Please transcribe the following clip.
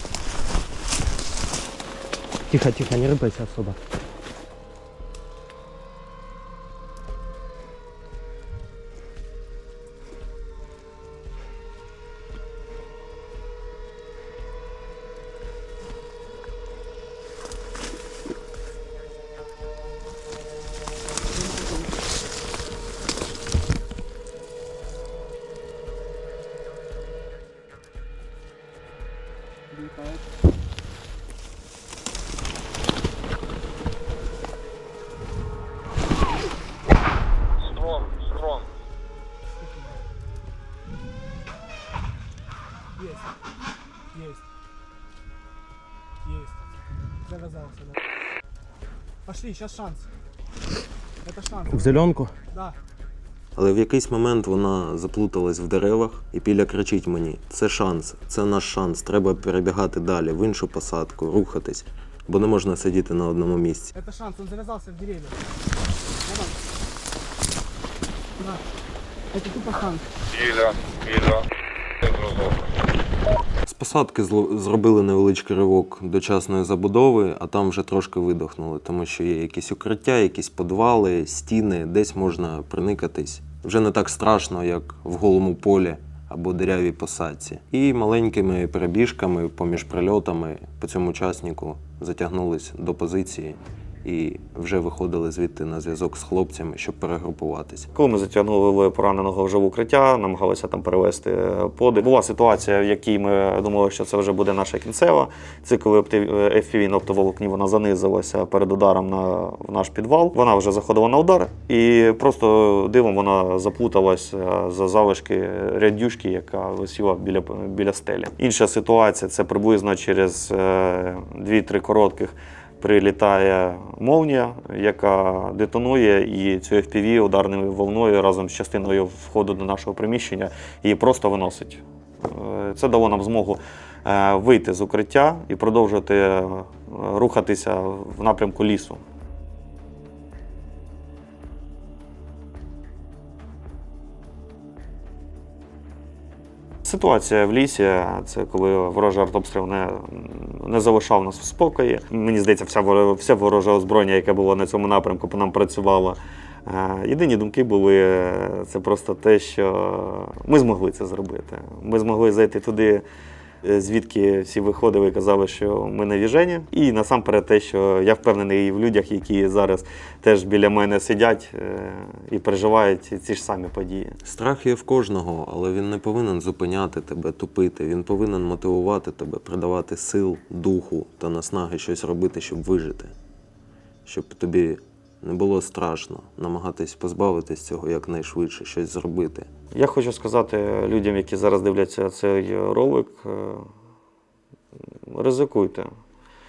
Тихо, тихо, не рыпайся особо. оказался, да. Пошли, сейчас шанс. Это шанс. В зеленку? Да. Але в якийсь момент вона заплуталась в деревах, і Піля кричить мені: це шанс, це наш шанс. Треба перебігати далі, в іншу посадку, рухатись, бо не можна сидіти на одному місці. Це шанс, він зав'язався в дерев'я. Це тупо шанс. Піля, піля. Дружок. посадки зробили невеличкий ривок дочасної забудови, а там вже трошки видохнули, тому що є якісь укриття, якісь підвали, стіни, десь можна приникатись. Вже не так страшно, як в голому полі або деревій посадці. І маленькими перебіжками поміж прильотами по цьому учаснику затягнулись до позиції і вже виходили звідти на зв'язок з хлопцями, щоб перегрупуватися. Коли ми затягнули пораненого вже в укриття, намагалися там перевести е, подих. Була ситуація, в якій ми думали, що це вже буде наша кінцева. Цикловий FPV на оптоволокні вона занизилася перед ударом на в наш підвал. Вона вже заходила на удар, і просто дивом вона заплуталась е, за залишки рядюшки, яка висіла біля, біля стелі. Інша ситуація це приблизно через е, 2-3 коротких прилітає молнія, яка детонує, і цю FPV ударною волною разом з частиною входу до нашого приміщення її просто виносить. Е, Це дало нам змогу е, вийти з укриття і продовжити е, рухатися в напрямку лісу. Ситуація в лісі це коли ворожий артобстріл не, не залишав нас в спокої. Мені здається, вся, вся вороже озброєння, яке було на цьому напрямку, по нам працювало. Е, Єдині думки були е, це просто те, що ми змогли це зробити. Ми змогли зайти туди, звідки всі виходили і казали, що ми навіжені. І насамперед те, що я впевнений і в людях, які зараз теж біля мене сидять е, і переживають ці ж самі події. Страх є в кожного, але він не повинен зупиняти тебе, тупити. Він повинен мотивувати тебе, придавати сил, духу та наснаги щось робити, щоб вижити. Щоб тобі не було страшно, намагатись позбавитись цього якнайшвидше, щось зробити. Я хочу сказати людям, які зараз дивляться цей ролик, е, ризикуйте.